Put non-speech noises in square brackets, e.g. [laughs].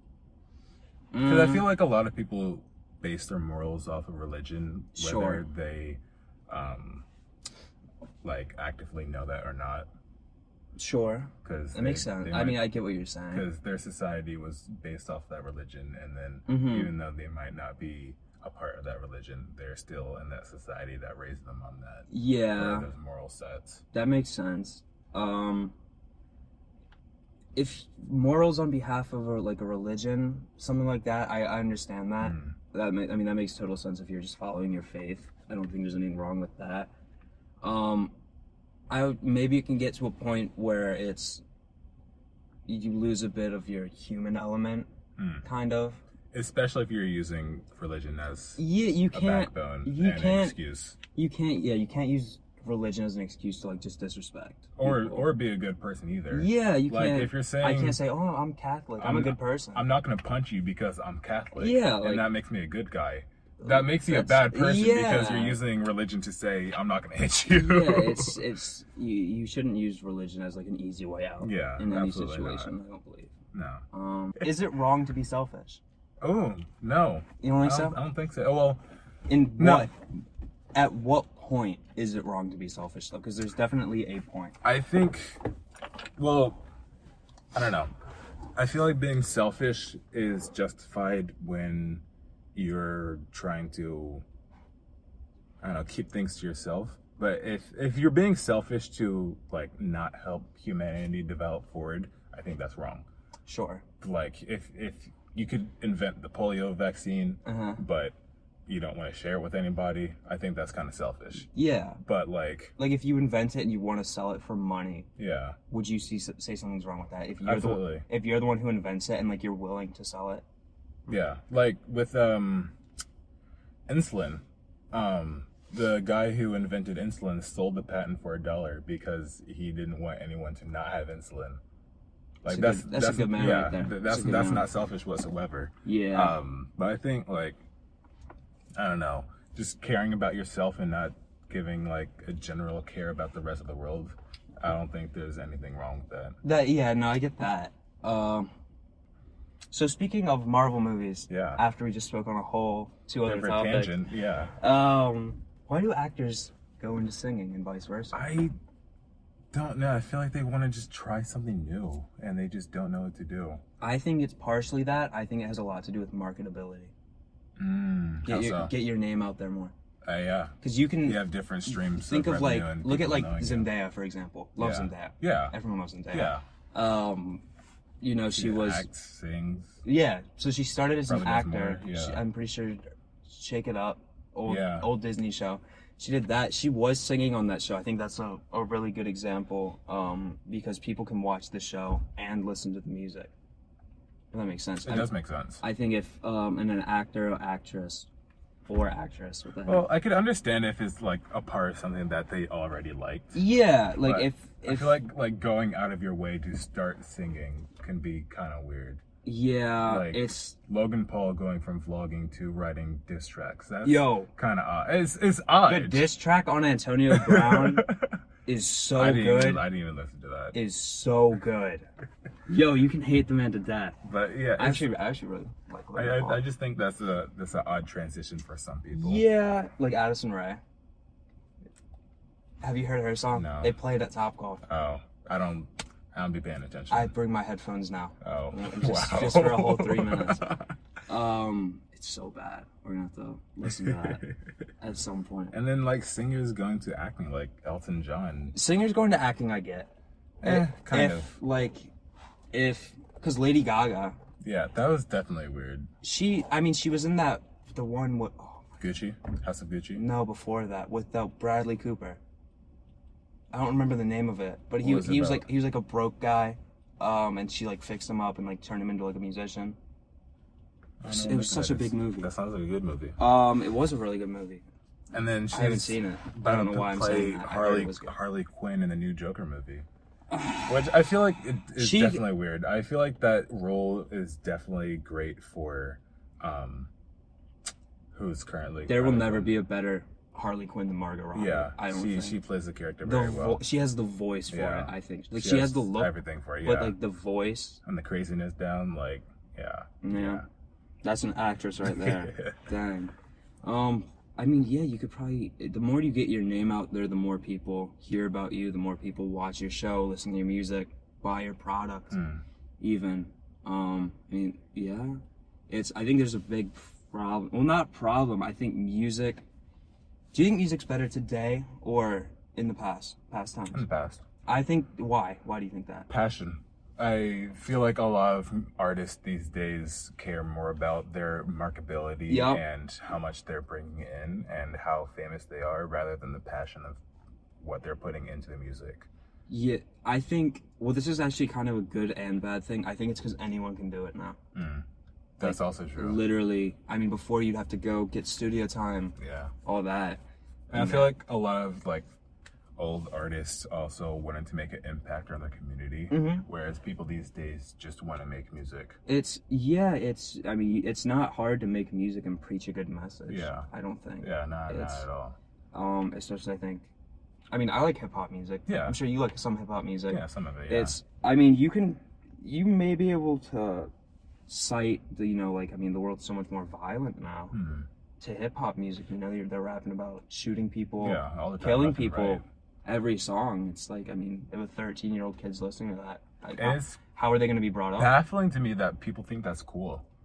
Because I feel Mm. like a lot of people base their morals off of religion, whether Sure. they, um, like actively know that or not. sure. Because That makes sense. I mean, I get what you're saying. because their society was based off that religion, and then Mhm. even though they might not be a part of that religion, they're still in that society that raised them on that Yeah, or those moral sets. that makes sense. Um, if morals on behalf of a, like a religion, something like that, I, I understand that. Mm. That ma- I mean, that makes total sense if you're just following your faith. I don't think there's anything wrong with that. Um, I would- maybe it can get to a point where it's you lose a bit of your human element, Mm. kind of. Especially if you're using religion as Yeah, you a can't. backbone you and an can't- excuse, You can't. Yeah, you can't use religion as an excuse to like just disrespect. or people. or be a good person either. yeah, you like can't. if you're saying I can't say, oh, I'm Catholic. I'm, a I'm- good person. I'm not gonna punch you because I'm Catholic. Yeah, like- Oh, and that makes me a good guy. That makes you a That's- bad person because yeah. you're using religion to say I'm not gonna hit [laughs] you. yeah, it's it's you, you shouldn't use religion as like an easy way out. Yeah, in any absolutely not. situation, I don't believe. no. Um, is it wrong to be selfish? Oh no, You don't I don't, think I so? don't think so. Oh well, In No. what? At what point is it wrong to be selfish though? Because there's definitely a point. I think, well, I don't know. I feel like being selfish is justified when you're trying to, I don't know, keep things to yourself. But if if you're being selfish to like not help humanity develop forward, I think that's wrong. Sure. Like if if you could invent the polio vaccine, Uh-huh. but you don't want to share it with anybody, I think that's kind of selfish. Yeah. But like, Like if you invent it and you want to sell it for money, yeah, would you see say something's wrong with that? If you're the absolutely, if you're the one who invents it and like you're willing to sell it, yeah. Like with um, insulin, um, the guy who invented insulin sold the patent for a dollar because he didn't want anyone to not have insulin. Like that's That's a good- that's a good man yeah, right there. th- That's That's a that's, good man. not selfish whatsoever. yeah, Um, but I think like I don't know, just caring about yourself and not giving like a general care about the rest of the world. I don't think there's anything wrong with that. that yeah, no, I get that. Um, so speaking of Marvel movies, Yeah. after we just spoke on a whole two other Different topics, tangent, yeah. um, why do actors go into singing and vice versa? I don't know. I feel like they want to just try something new and they just don't know what to do. I think it's partially that. I think it has a lot to do with marketability. Mm, Get how your so? get your name out there more Uh, yeah, because you can you have different streams. think of like revenue and look at people like knowing you. Zendaya for example. Love Yeah. Zendaya. Yeah, Everyone loves Zendaya. yeah. Um, you know she was acts, sings. yeah. So she started as an Probably does actor. more, yeah. She- I'm pretty sure Shake It Up, old Yeah. old Disney show. She did that. She was singing on that show. I think that's a, a really good example um, because people can watch the show and listen to the music. If that makes sense. It I- does make sense. I think if um, and an actor or actress or actress with a Well, I could understand if it's like a part of something that they already liked. yeah, like but if I if feel like like going out of your way to start singing can be kind of weird. yeah, like- it's Logan Paul going from vlogging to writing diss tracks. That's Yo. kind of odd. It's it's odd. the diss track on Antonio [laughs] Brown is so I didn't Oh, good. even, I didn't even listen to that. Is so good. Yo, you can hate the man to death. but yeah, it's- Actually, I actually really like. I, Logan Paul. I, I just think that's a that's an odd transition for some people. yeah, like Addison Rae. Have you heard her song? No. They played at Top Golf. Oh, I don't I don't be paying attention. I bring my headphones now. oh, [laughs] Just- wow. just for a whole [laughs] three minutes. Um, it's so bad. We're gonna have to listen to [laughs] that at some point. and then like singers going to acting like Elton John. Singers going to acting, I get. Eh, kind if, of. Like, if because Lady Gaga, Yeah, that was definitely weird. she, I mean, she was in that the one with oh, Gucci, House of Gucci. no before that with the Bradley Cooper. I don't remember the name of it, but he What was it he was about? like he was like a broke guy, um, and she like fixed him up and like turned him into like a musician. I was- don't it was think such a that is- big movie. That sounds like a good movie. Um, it was a really good movie. And then she's I haven't seen it. I about don't know to why I'm play saying that. I heard Harley it was good. Harley Quinn in the new Joker [sighs] movie, which I feel like it, it's She- definitely weird. I feel like that role is definitely great for um, who's currently. There will never be a better Harley Quinn than Margot Robbie. Yeah, I don't she think. she plays the character the very well. vo- she has the voice for Yeah. it. I think like she, has, the look, everything for it. Yeah, but like the voice. and the craziness down. Like yeah, Yeah. that's an actress right [laughs] [laughs] yeah. there. Dang. Um, I mean, yeah, you could probably. The more you get your name out there, the more people hear about you. The more people watch your show, listen to your music, buy your product. Mm. Even. Um, I mean, yeah, it's. I think there's a big problem. Well, not problem. I think music. Do you think music's better today or in the past past In the times? past. I think why? Why do you think that? passion. I feel like a lot of artists these days care more about their marketability Yup. and how much they're bringing in and how famous they are rather than the passion of what they're putting into the music. Yeah, I think. Well, this is actually kind of a good and bad thing. I think it's because anyone can do it now. That's also true. Literally, I mean, before you'd have to go get studio time, yeah. all that. And Mm. I feel like a lot of like old artists also wanted to make an impact on their community Mm-hmm. whereas people these days just want to make music. It's yeah, it's. I mean, it's not hard to make music and preach a good message. Yeah. I don't think. Yeah, not, not It's- at all. Um, especially I think. I mean, I like hip hop music. Yeah. I'm sure you like some hip hop music. Yeah, some of it. Yeah. It's. I mean, you can. You may be able to cite the. You know, like I mean, the world's so much more violent now. Hmm. To hip hop music, you know, they're, they're rapping about shooting people. yeah, all the time. killing left and people right. every song. It's like, I mean, if a 13 year old kid's listening to that, like, And how, it's how are they going to be brought up? baffling to me that people think that's [laughs] cool.